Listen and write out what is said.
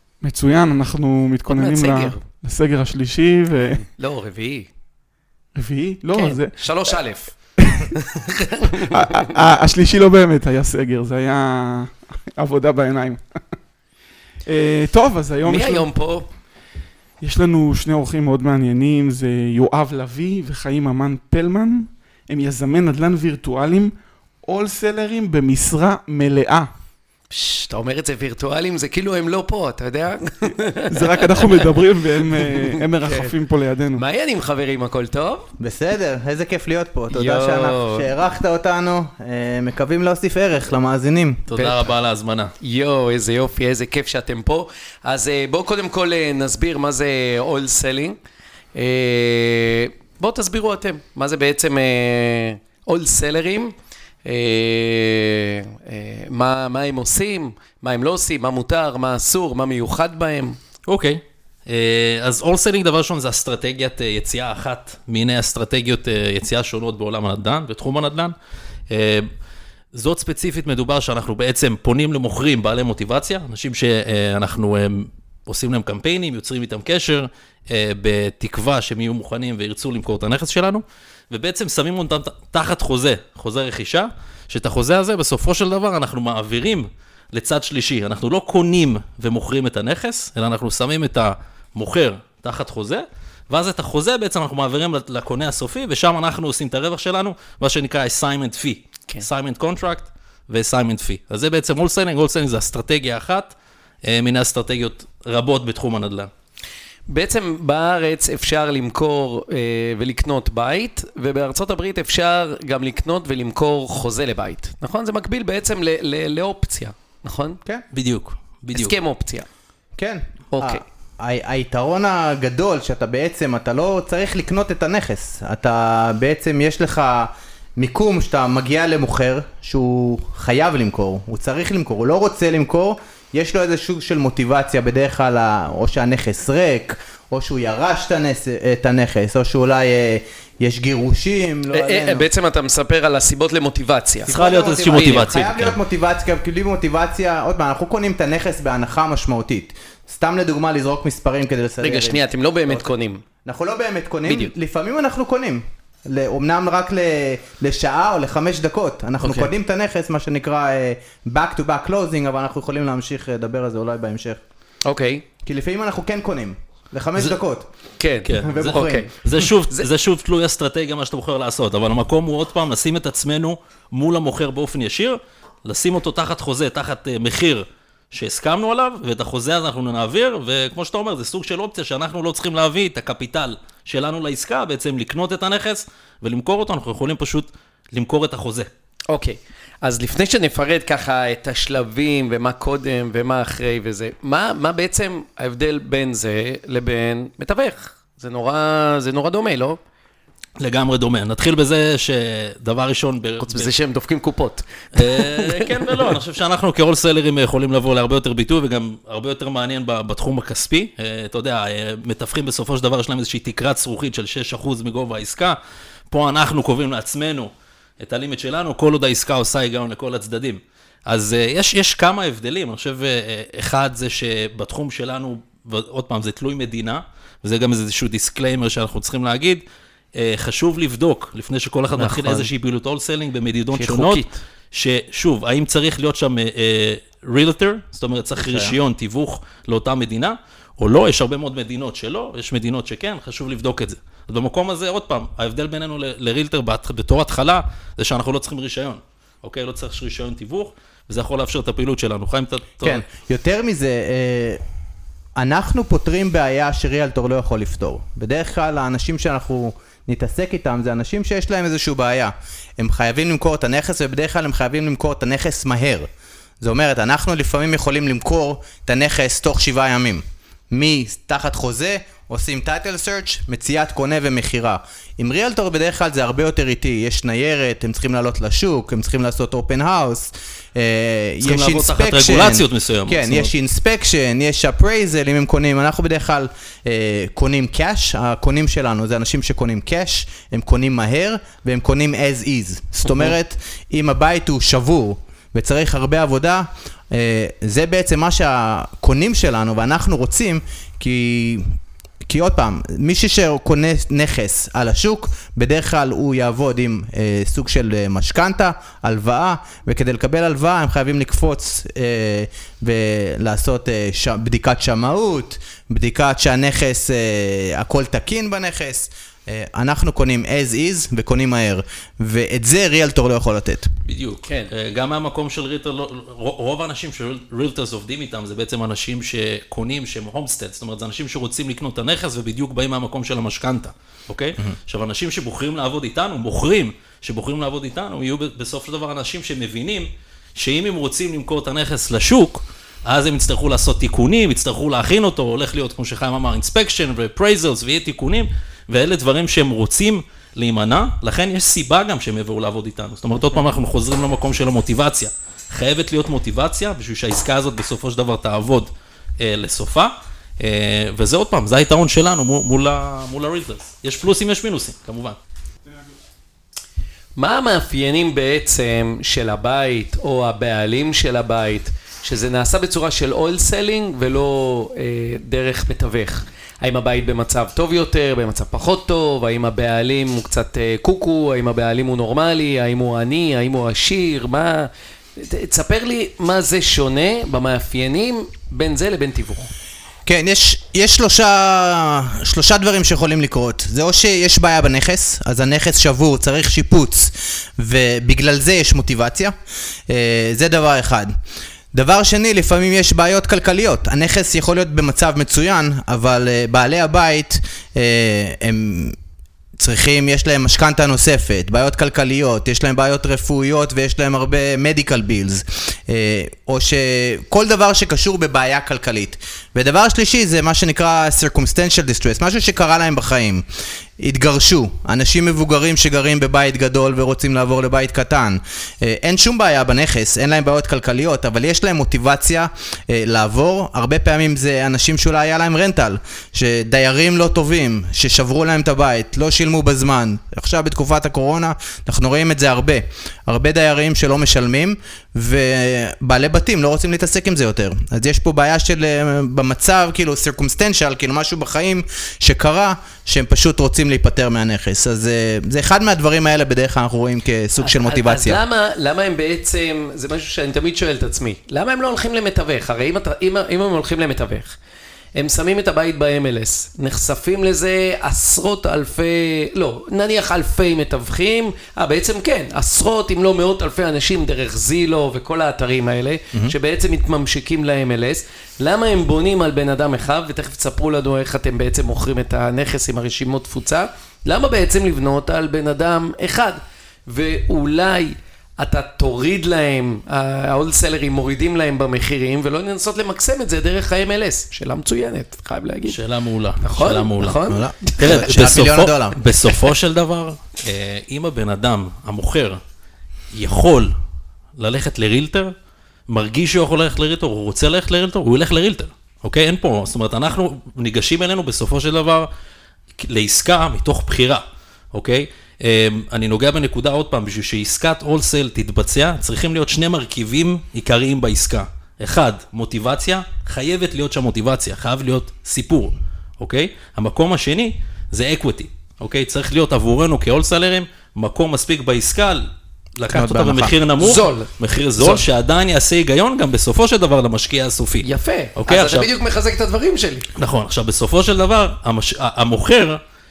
מצוין, אנחנו מתכוננים מהסגר. ל- לסגר השלישי ו... לא, רביעי. רביעי? לא, כן, זה... שלוש א'. השלישי לא באמת היה סגר, זה היה עבודה בעיניים. אה, טוב, אז היום מי היום פה? יש לנו שני אורחים מאוד מעניינים, זה יואב לביא וחיים אמן פלמן. הם יזמי נדל"ן וירטואליים, אולסלרים במשרה מלאה. אתה אומר את זה וירטואלים, זה כאילו הם לא פה, אתה יודע? זה רק אנחנו מדברים והם אה, מרחפים פה לידינו. מה עם חברים, הכל טוב? בסדר, איזה כיף להיות פה. תודה שהערכת אותנו. אה, מקווים להוסיף ערך למאזינים. תודה רבה על ההזמנה. יואו, איזה יופי, איזה כיף שאתם פה. אז אה, בואו קודם כל נסביר מה זה אול סלינג. בואו תסבירו אתם, מה זה בעצם אול סלרים. מה מה הם עושים, מה הם לא עושים, מה מותר, מה אסור, מה מיוחד בהם. אוקיי. אה, אז אול סלינג, דבר ראשון, זה אסטרטגיית אה, יציאה אחת מיני אסטרטגיות אה, יציאה שונות בעולם הנדל"ן, בתחום הנדל"ן. אה, זאת ספציפית מדובר שאנחנו בעצם פונים למוכרים בעלי מוטיבציה, אנשים שאנחנו אה, עושים להם קמפיינים, יוצרים איתם קשר, אה, בתקווה שהם יהיו מוכנים וירצו למכור את הנכס שלנו, ובעצם שמים אותם תחת חוזה, חוזה רכישה, שאת החוזה הזה בסופו של דבר אנחנו מעבירים לצד שלישי. אנחנו לא קונים ומוכרים את הנכס, אלא אנחנו שמים את המוכר תחת חוזה, ואז את החוזה בעצם אנחנו מעבירים לקונה הסופי, ושם אנחנו עושים את הרווח שלנו, מה שנקרא assignment fee. כן. assignment contract ו-assignment fee. אז זה בעצם wholesaling, wholesaling זה אסטרטגיה אחת, אה, מיני אסטרטגיות רבות בתחום הנדל"ן. בעצם בארץ אפשר למכור אה, ולקנות בית, ובארצות הברית אפשר גם לקנות ולמכור חוזה לבית, נכון? זה מקביל בעצם ל- ל- לאופציה, נכון? כן. בדיוק, בדיוק. הסכם אופציה. כן. אוקיי. ה- ה- היתרון הגדול שאתה בעצם, אתה לא צריך לקנות את הנכס. אתה בעצם, יש לך מיקום שאתה מגיע למוכר שהוא חייב למכור, הוא צריך למכור, הוא לא רוצה למכור, יש לו איזה סוג של מוטיבציה בדרך כלל, או שהנכס ריק, או שהוא ירש את, הנכס, או שאולי אה, יש גירושים, לא אה, אה, עלינו. בעצם אתה מספר על הסיבות למוטיבציה. צריכה להיות איזושהי מוטיבציה. חייב כן. להיות מוטיבציה, כי בלי מוטיבציה, עוד פעם, אנחנו קונים את הנכס בהנחה משמעותית. סתם לדוגמה לזרוק מספרים כדי לסדר. רגע, שנייה, אתם לא באמת קונים. אנחנו לא באמת קונים. לפעמים אנחנו קונים. ל- אומנם רק ל- לשעה או לחמש דקות. אנחנו אוקיי. קונים את הנכס, מה שנקרא אה, back to back closing, אבל אנחנו יכולים להמשיך אה, לדבר על זה אולי בהמשך. אוקיי. כי לפעמים אנחנו כן קונים, לחמש דקות. כן. כן. ומוכרים. אוקיי. זה שוב, זה שוב תלוי אסטרטגיה מה שאתה בוחר לעשות, אבל המקום הוא עוד פעם לשים את עצמנו מול המוכר באופן ישיר, לשים אותו תחת חוזה, תחת אה, מחיר שהסכמנו עליו, ואת החוזה הזה אנחנו נעביר, וכמו שאתה אומר, זה סוג של אופציה שאנחנו לא צריכים להביא את הקפיטל שלנו לעסקה, בעצם לקנות את הנכס ולמכור אותו, אנחנו יכולים פשוט למכור את החוזה. אוקיי. אז לפני שנפרט ככה את השלבים ומה קודם ומה אחרי וזה, מה, מה בעצם ההבדל בין זה לבין מתווך? זה נורא, זה נורא דומה, לא? לגמרי דומה. נתחיל בזה שדבר ראשון... חוץ מזה שהם דופקים קופות. אה, כן ולא, אני חושב שאנחנו כהול סלרים יכולים לבוא להרבה יותר ביטוי וגם הרבה יותר מעניין בתחום הכספי. אה, אתה יודע, אה, מתווכים בסופו של דבר יש להם איזושהי תקרת זכוכית של 6% מגובה העסקה. פה אנחנו קובעים לעצמנו את הלימיט שלנו, כל עוד העסקה עושה היגיון לכל הצדדים. אז יש, יש כמה הבדלים, אני חושב, אחד זה שבתחום שלנו, ועוד פעם, זה תלוי מדינה, וזה גם איזשהו דיסקליימר שאנחנו צריכים להגיד, חשוב לבדוק, לפני שכל אחד מתחיל נכון. איזושהי פעילות הול סלינג במדינות שהיא שונות. חוקית. ששוב, האם צריך להיות שם רילטר, זאת אומרת צריך רישיון. תיווך לאותה מדינה, או לא, יש הרבה מאוד מדינות שלא, יש מדינות שכן, חשוב לבדוק את זה. אז במקום הזה, עוד פעם, ההבדל בינינו לרילטר בתור התחלה, זה שאנחנו לא צריכים רישיון, אוקיי? לא צריך רישיון תיווך, וזה יכול לאפשר את הפעילות שלנו. חיים, אתה... כן, יותר מזה, אה, אנחנו פותרים בעיה שריאלטור לא יכול לפתור. בדרך כלל האנשים שאנחנו נתעסק איתם זה אנשים שיש להם איזושהי בעיה. הם חייבים למכור את הנכס ובדרך כלל הם חייבים למכור את הנכס מהר. זאת אומרת, אנחנו לפעמים יכולים למכור את הנכס תוך שבעה ימים. מתחת חוזה, עושים טייטל סרצ', מציאת קונה ומכירה. עם ריאלטור בדרך כלל זה הרבה יותר איטי, יש ניירת, הם צריכים לעלות לשוק, הם צריכים לעשות אופן האוס, יש צריכים לעבוד תחת. רגולציות מסוימות, כן. יש אינספקשן, יש אפרייזל אם הם קונים, אנחנו בדרך כלל אה, קונים קאש, הקונים שלנו זה אנשים שקונים קאש, הם קונים מהר והם קונים as is. זאת אומרת, אם הבית הוא שבור וצריך הרבה עבודה, אה, זה בעצם מה שהקונים שלנו ואנחנו רוצים, כי... כי עוד פעם, מישהו שקונה נכס על השוק, בדרך כלל הוא יעבוד עם אה, סוג של אה, משכנתה, הלוואה, וכדי לקבל הלוואה הם חייבים לקפוץ אה, ולעשות אה, ש... בדיקת שמאות, בדיקת שהנכס, אה, הכל תקין בנכס. אה, אנחנו קונים as is וקונים מהר, ואת זה ריאלטור לא יכול לתת. בדיוק. כן. אה, גם מהמקום של ריטר, לא- רוב האנשים שרילטרס עובדים איתם זה בעצם אנשים שקונים שהם הומסטד, זאת אומרת זה אנשים שרוצים לקנות את הנכס ובדיוק באים מהמקום של המשכנתה, אוקיי? עכשיו אנשים שבוחרים לעבוד איתנו, מוכרים שבוחרים לעבוד איתנו, יהיו ב- בסופו של דבר אנשים שמבינים שאם הם רוצים למכור את הנכס לשוק, אז הם יצטרכו לעשות תיקונים, יצטרכו להכין אותו, הולך להיות, כמו שחיים אמר, אינספקשן ו-appraisals ויהיה תיקונים, ואלה דברים שהם רוצים להימנע, לכן יש סיבה גם שהם יבואו לעבוד איתנו. זאת אומרת, עוד פעם אנחנו חוזרים למקום של המוטיבציה. חייבת להיות מוטיבציה בשביל שהעסקה הזאת בסופו של דבר תעבוד אה, לסופה, אה, וזה עוד פעם, זה היתרון שלנו מול, מול, ה- מול הרילטרס. יש פלוסים, יש מינוסים, כמובן. מה המאפיינים בעצם של הבית או הבעלים של הבית, שזה נעשה בצורה של אויל סלינג ולא אה, דרך מתווך? האם הבית במצב טוב יותר, במצב פחות טוב, האם הבעלים הוא קצת אה, קוקו, האם הבעלים הוא נורמלי, האם הוא עני, האם הוא עשיר, מה... תספר לי מה זה שונה במאפיינים בין זה לבין תיווך. כן, יש, יש שלושה, שלושה דברים שיכולים לקרות. זה או שיש בעיה בנכס, אז הנכס שבור, צריך שיפוץ, ובגלל זה יש מוטיבציה. אה, זה דבר אחד. דבר שני, לפעמים יש בעיות כלכליות. הנכס יכול להיות במצב מצוין, אבל אה, בעלי הבית, אה, הם... צריכים, יש להם משכנתה נוספת, בעיות כלכליות, יש להם בעיות רפואיות ויש להם הרבה medical bills, אה, או שכל דבר שקשור בבעיה כלכלית. ודבר שלישי זה מה שנקרא circumstantial distress, משהו שקרה להם בחיים. התגרשו, אנשים מבוגרים שגרים בבית גדול ורוצים לעבור לבית קטן. אה, אין שום בעיה בנכס, אין להם בעיות כלכליות, אבל יש להם מוטיבציה אה, לעבור. הרבה פעמים זה אנשים שאולי היה להם רנטל, שדיירים לא טובים, ששברו להם את הבית, לא שילמו בזמן. עכשיו בתקופת הקורונה אנחנו רואים את זה הרבה. הרבה דיירים שלא משלמים, ובעלי בתים לא רוצים להתעסק עם זה יותר. אז יש פה בעיה של אה, במצב, כאילו circumstantial, כאילו משהו בחיים שקרה, שהם פשוט רוצים להיפטר מהנכס. אז אה, זה אחד מהדברים האלה בדרך כלל אנחנו רואים כסוג של מוטיבציה. אז למה, למה הם בעצם, זה משהו שאני תמיד שואל את עצמי, למה הם לא הולכים למתווך? הרי אם, אם, אם הם הולכים למתווך, הם שמים את הבית ב-MLS, נחשפים לזה עשרות אלפי, לא, נניח אלפי מתווכים, אה, בעצם כן, עשרות אם לא מאות אלפי אנשים דרך זילו וכל האתרים האלה, mm-hmm. שבעצם מתממשקים ל-MLS, למה הם בונים על בן אדם אחד, ותכף תספרו לנו איך אתם בעצם מוכרים את הנכס עם הרשימות תפוצה, למה בעצם לבנות על בן אדם אחד? ואולי אתה תוריד להם, ההולסלרים מורידים להם במחירים, ולא לנסות למקסם את זה דרך ה-MLS. שאלה מצוינת, חייב להגיד. שאלה מעולה. נכון, שאלה מעולה. נכון. מעולה. תראה, בסופו-. בסופו של דבר, אה, אם הבן אדם, המוכר, יכול ללכת לרילטר, מרגיש שהוא יכול ללכת לרילטר, הוא רוצה ללכת לרילטר, הוא ילך לרילטר, אוקיי? אין פה, זאת אומרת, אנחנו ניגשים אלינו בסופו של דבר לעסקה מתוך בחירה, אוקיי? אה, אני נוגע בנקודה עוד פעם, בשביל שעסקת הולסייל תתבצע, צריכים להיות שני מרכיבים עיקריים בעסקה. אחד, מוטיבציה, חייבת להיות שם מוטיבציה, חייב להיות סיפור, אוקיי? המקום השני זה אקוויטי, אוקיי? צריך להיות עבורנו כהולסלרים, מקום מספיק בעסקה, לקחת אותה בהנחה. במחיר נמוך, זול. מחיר זול, זול. שעדיין יעשה היגיון גם בסופו של דבר למשקיע הסופי. יפה. אוקיי, אז עכשיו- אתה בדיוק מחזק את הדברים שלי. נכון, עכשיו בסופו של דבר, המש... המוכר.